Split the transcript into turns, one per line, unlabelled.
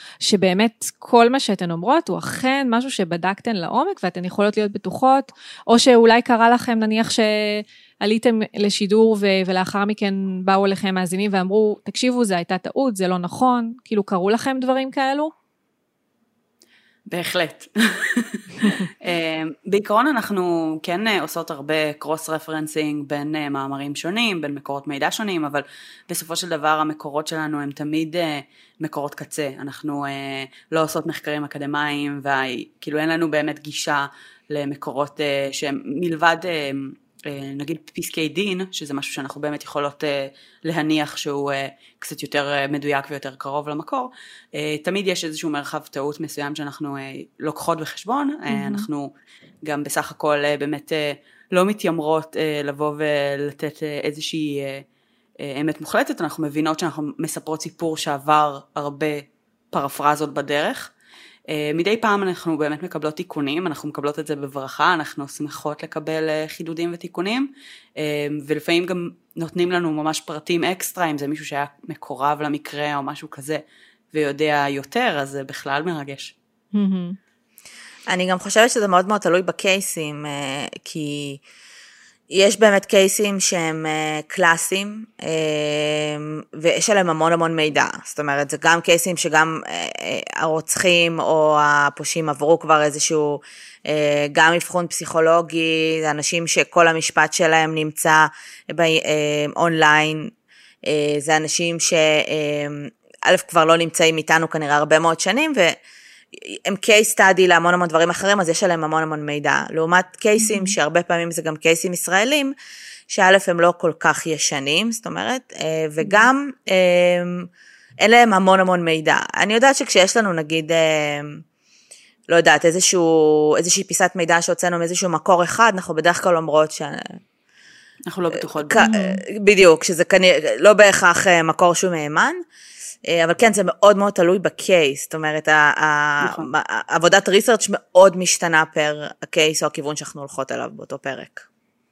שבאמת כל מה שאתן אומרות הוא אכן משהו שבדקתן לעומק ואתן יכולות להיות בטוחות, או שאולי קרה לכם נניח שעליתם לשידור ו- ולאחר מכן באו אליכם מאזינים ואמרו, תקשיבו, זו הייתה טעות, זה לא נכון, כאילו קרו לכם דברים כאלו?
בהחלט. אה, בעיקרון אנחנו כן אה, עושות הרבה קרוס רפרנסינג בין אה, מאמרים שונים, בין מקורות מידע שונים, אבל בסופו של דבר המקורות שלנו הם תמיד מקורות קצה. אנחנו לא עושות מחקרים אקדמיים, וכאילו אין לנו באמת גישה למקורות שהם מלבד נגיד פסקי דין, שזה משהו שאנחנו באמת יכולות אה, להניח שהוא אה, קצת יותר מדויק ויותר קרוב למקור, תמיד יש איזשהו מרחב טעות מסוים שאנחנו לוקחות בחשבון, mm-hmm. אנחנו גם בסך הכל באמת לא מתיימרות לבוא ולתת איזושהי אמת מוחלטת, אנחנו מבינות שאנחנו מספרות סיפור שעבר הרבה פרפרזות בדרך, אה, מדי פעם אנחנו באמת מקבלות תיקונים, אנחנו מקבלות את זה בברכה, אנחנו שמחות לקבל אה, חידודים ותיקונים, אה, ולפעמים גם נותנים לנו ממש פרטים אקסטרה, אם זה מישהו שהיה מקורב למקרה או משהו כזה, ויודע יותר, אז זה בכלל מרגש.
אני גם חושבת שזה מאוד מאוד תלוי בקייסים, כי... יש באמת קייסים שהם אה, קלאסיים, אה, ויש עליהם המון המון מידע. זאת אומרת, זה גם קייסים שגם אה, הרוצחים או הפושעים עברו כבר איזשהו, גם אבחון פסיכולוגי, זה אנשים שכל המשפט שלהם נמצא אונליין, זה אנשים שא' כבר לא נמצאים איתנו כנראה הרבה מאוד שנים, ו... הם case study להמון המון דברים אחרים, אז יש עליהם המון המון מידע. לעומת קייסים, mm-hmm. שהרבה פעמים זה גם קייסים ישראלים, שא' הם לא כל כך ישנים, זאת אומרת, אה, וגם אה, אין להם המון המון מידע. אני יודעת שכשיש לנו נגיד, אה, לא יודעת, איזשהו, איזושהי פיסת מידע שהוצאנו מאיזשהו מקור אחד, אנחנו בדרך כלל אומרות ש...
אנחנו לא בטוחות.
בדיוק, שזה כנראה לא בהכרח מקור שהוא מהימן. אה, אבל כן, זה מאוד מאוד תלוי בקייס, זאת אומרת, נכון. עבודת ריסרצ' מאוד משתנה פר הקייס או הכיוון שאנחנו הולכות אליו באותו פרק.